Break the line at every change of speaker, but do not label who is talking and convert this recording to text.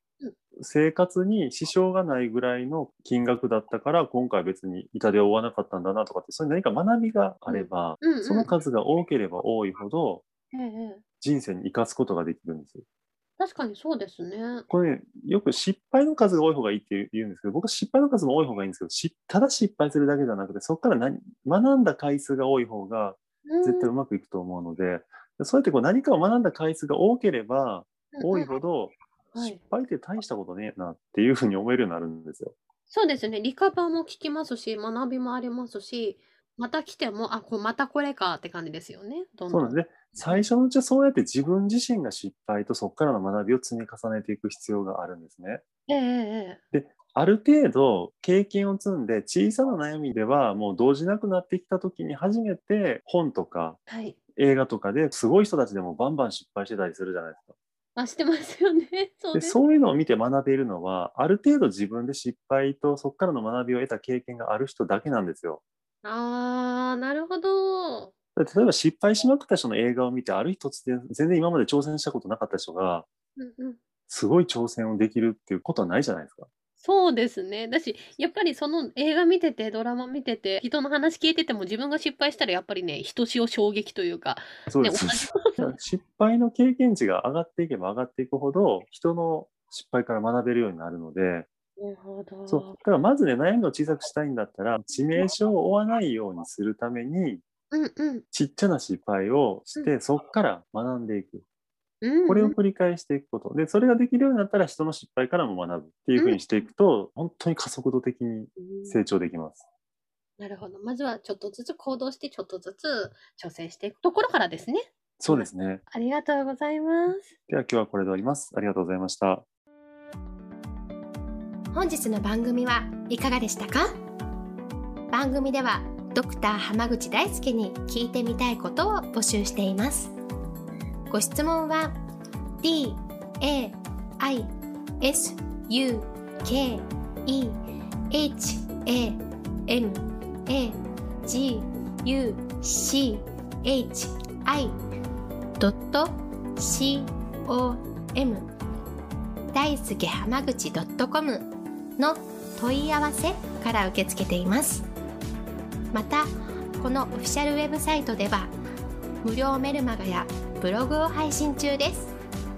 うん、
生活に支障がないぐらいの金額だったから、今回別に痛手を負わなかったんだなとかって、そういう何か学びがあれば、
うんうん。
その数が多ければ多いほど、
ええ。
人生に生かすことができるんですよ。
確かにそうですね。
これ、ね、よく失敗の数が多い方がいいって言うんですけど、僕は失敗の数も多い方がいいんですけど、しただ失敗するだけじゃなくて、そこから何学んだ回数が多い方が
うん
絶対うまくいくと思うので、そうやってこう何かを学んだ回数が多ければ多いほ
うん
ど、
はい
失敗って大したことねえなっていうふうに思えるようになるんですよ。
そうですね。リカバーも効きますし、学びもありますし、また来ても、あ、こうまたこれかって感じですよね。どん
そ
ど
うんなんですね。最初のうちはそうやって自分自身が失敗とそこからの学びを積み重ねていく必要があるんですね。
ええええ
ある程度経験を積んで小さな悩みではもう動じなくなってきた時に初めて本とか
ええはい。
映画とかですごい人たちでもバンバン失敗してたりするじゃないですか。
あ、してますよね。 そう
で
です。
そういうのを見て学べるのはある程度自分で失敗とそこからの学びを得た経験がある人だけなんですよ。
あー、なるほど。
だって例えば失敗しまくった人の映画を見てある日突然全然今まで挑戦したことなかった人が
うんうん。
すごい挑戦をできるっていうことはないじゃないですか。
そうですね。だし、やっぱりその映画見てて、ドラマ見てて、人の話聞いてても自分が失敗したらやっぱりね、ひとしお衝撃というか、
そうです。
ね
だから 失敗の経験値が上がっていけば上がっていくほど人の失敗から学べるようになるので
なるほど。
そうだからまずね悩みを小さくしたいんだったら致命傷を負わないようにするために
うんうん。
ちっちゃな失敗をしてそこから学んでいく
うんうん
これを繰り返していくことでそれができるようになったら人の失敗からも学ぶっていうふうにしていくと本当に加速度的に成長できます。
なるほど。まずはちょっとずつ行動して、ちょっとずつ挑戦していくところからですね。
そうですね。
ありがとうございます。
では今日はこれで終わります。ありがとうございました。
本日の番組はいかがでしたか番組ではドクター濱口大輔に聞いてみたいことを募集していますご質問は d a i s u k e h a m a g u c h i c o m 大輔濱口 .com の問い合わせから受け付けていますまたこのオフィシャルウェブサイトでは無料メルマガやブログを配信中です